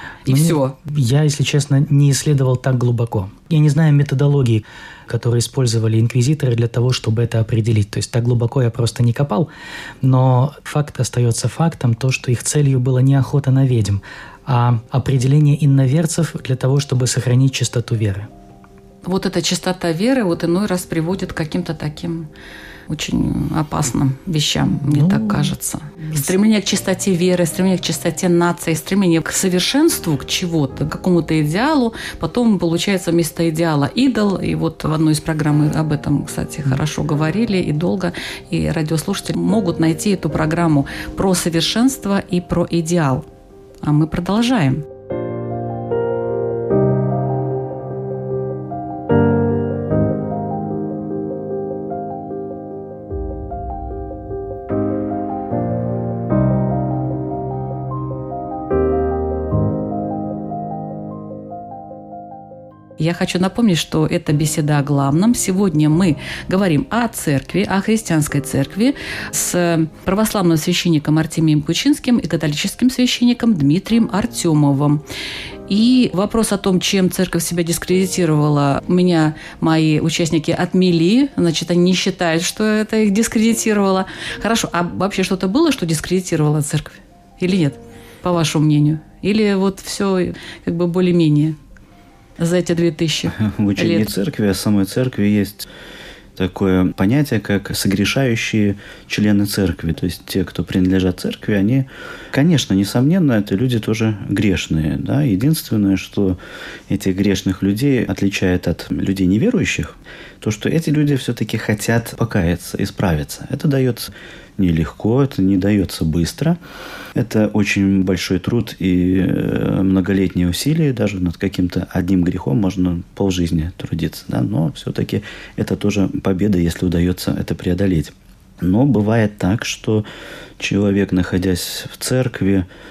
и ну, все. Я, если честно, не исследовал так глубоко. Я не знаю методологии, которые использовали инквизиторы для того, чтобы это определить. То есть так глубоко я просто не копал. Но факт остается фактом, то, что их целью была не охота на ведьм, а определение инноверцев для того, чтобы сохранить чистоту веры. Вот эта чистота веры вот иной раз приводит к каким-то таким очень опасным вещам, мне ну, так кажется. Стремление к чистоте веры, стремление к чистоте нации, стремление к совершенству, к чего-то, к какому-то идеалу. Потом получается вместо идеала идол. И вот в одной из программ мы об этом, кстати, хорошо говорили и долго. И радиослушатели могут найти эту программу про совершенство и про идеал. А мы продолжаем. Я хочу напомнить, что это беседа о главном. Сегодня мы говорим о церкви, о христианской церкви с православным священником Артемием Кучинским и католическим священником Дмитрием Артемовым. И вопрос о том, чем церковь себя дискредитировала, меня мои участники отмели, значит, они не считают, что это их дискредитировало. Хорошо, а вообще что-то было, что дискредитировало церковь? Или нет, по вашему мнению? Или вот все как бы более-менее? За эти две тысячи В учении лет? церкви, о самой церкви есть такое понятие, как согрешающие члены церкви. То есть те, кто принадлежат церкви, они, конечно, несомненно, это люди тоже грешные. Да? Единственное, что этих грешных людей отличает от людей неверующих, то, что эти люди все-таки хотят покаяться, исправиться. Это дается нелегко, это не дается быстро. Это очень большой труд и э, многолетние усилия. Даже над каким-то одним грехом можно полжизни трудиться. Да? Но все-таки это тоже победа, если удается это преодолеть. Но бывает так, что человек, находясь в церкви,